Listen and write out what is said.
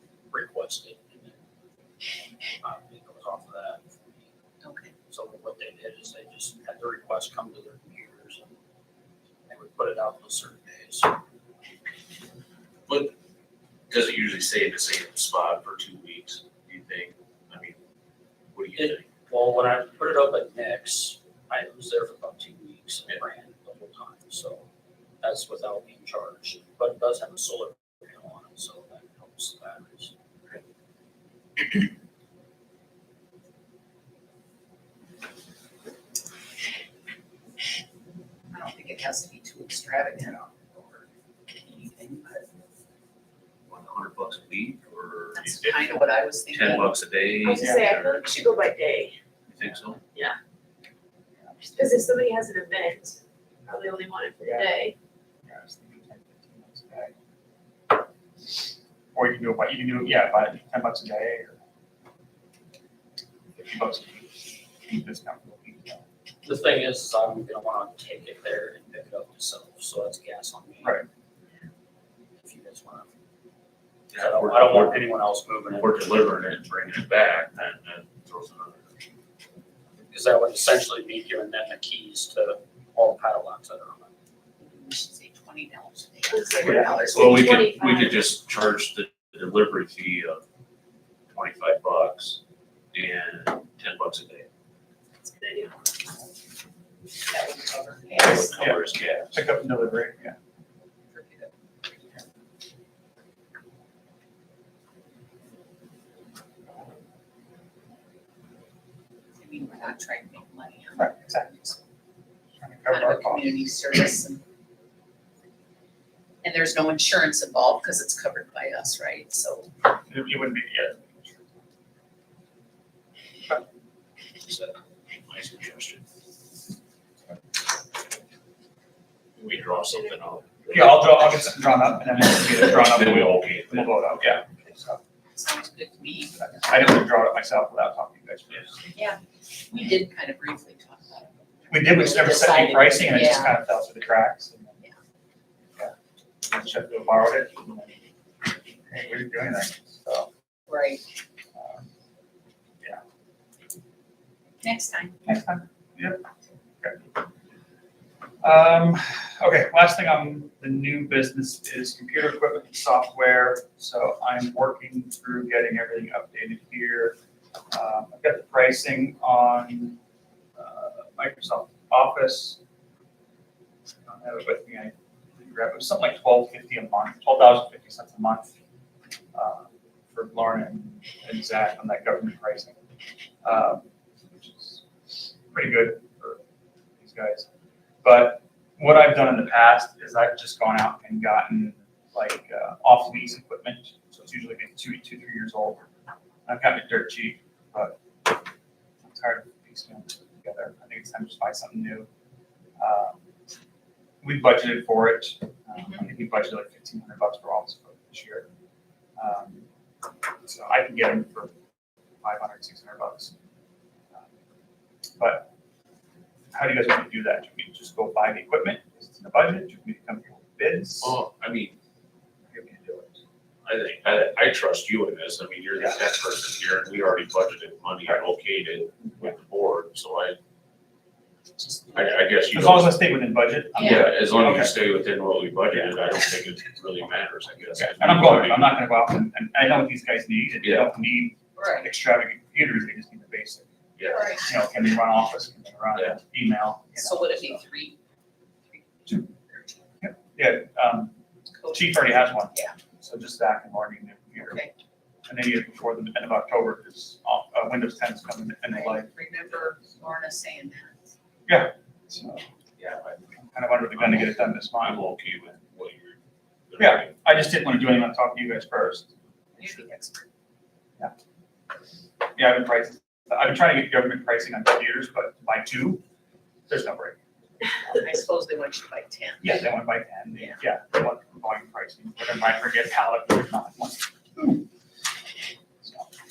request it. and then, uh, It goes off of that. Okay. So what they did is they just had the request come to their computers and they would put it out on certain days. Does it usually stay in the same spot for two weeks, do you think? I mean, what do you It- think? Well, when I put it up at Nick's, I was there for about two weeks and ran the whole time, so that's without being charged. But it does have a solar panel on it, so that helps the batteries. I don't think it has to be too extravagant or anything, but One hundred bucks a week or you that's think kind of what I was ten thinking. bucks a day? I was gonna say, I feel or- like we should go by day, You think so? just because if somebody has an event, probably only want it for the day. Or you can do it by, you can do, it, yeah, by ten bucks a day or fifty bucks a week. Keep this comfortable. The thing is, is I'm gonna wanna take it there and pick it up myself, so that's gas on me. Right. If you guys wanna, 'cause I don't, I don't want anyone else moving If it, we're delivering it and bringing it back, then that throws another. because that would essentially be giving them the keys to all the padlocks that are on it. We should say twenty dollars a day. Let's say Yeah. dollars. Well, we could, we 25. could just charge the delivery fee of twenty-five bucks and ten bucks a day. That's a good idea. That would cover That would gas. cover his gas. Pick up and deliver, yeah. I mean, we're not trying to make money. on it. Right, exactly. Trying to Kind cover of our a costs. community service and. And there's no insurance involved because it's covered by us, right? So It it wouldn't be, yeah. So, my suggestion. We draw something up. Yeah, I'll draw, I'll get something drawn up and then we'll get it drawn up Then and we'll, we'll okay. we'll blow it out, yeah. So, sounds good to me. I didn't want to draw it up myself without talking to you guys first. We did kind of briefly talk about it. We did, we just never set any Decided, pricing and it just yeah. kind of fell through the cracks. and- Yeah. Yeah. Should have borrowed it. Hey, we're doing that, so. Right, um, next time. Next time, yep. Okay. Um, okay, last thing on the new business is computer equipment and software. So I'm working through getting everything updated here. Um, I've got the pricing on, uh, Microsoft Office. I don't have it with me, I didn't grab it, it was something like twelve fifty a month, twelve thousand fifty cents a month. uh, For Lauren and- and Zach on that government pricing. Um, which is pretty good for these guys. But what I've done in the past is I've just gone out and gotten like uh, off lease equipment. So it's usually been two, two, three years old. I've gotten it dirt cheap, but I'm tired of piecemealing it together. I think it's time to just buy something new. Um, We budgeted for it. Um, I think we budgeted like fifteen hundred bucks for all this equipment this year. Um, So I can get them for 500, 600 bucks. Um, But how do you guys want to do that? Do we just go buy the equipment? Is it in the budget? Do we come here with bids? Well, I mean, How do we do it? I think, I, I trust you in this. I mean, you're the tech person here and we already budgeted money allocated with the board, so I, Just do it. I, I guess you. As long as I stay within budget. I'm good. Yeah, as long as Okay. you stay within what we budgeted, I don't think it really matters, I guess. Okay. And I'm going, I'm not gonna go out and, and I know what these guys need, and they Yeah. don't need Right. extravagant computers, they just need the basic. Yeah. Right. You know, can they run office, can they run Yeah. email? you So know, would it be three? three- Two. or two? Yeah, um, chief already has one. Yeah. So just that and learning new computer. Okay. And then you, before the end of October, because, uh, Windows 10 is coming and they I like, remember Lorna saying that. so Yeah, I- I'm kind of under the gun to get it done this month. I'm okay with what you're. Yeah. I just didn't want to do anything on top of you guys first. You're the expert. Yeah, I've been pricing, I've been trying to get government pricing on computers, but by two, there's no break. I suppose they want you to buy ten. Yeah, they want by ten, Yeah. yeah, they want volume pricing, but then I forget how it, not one. So,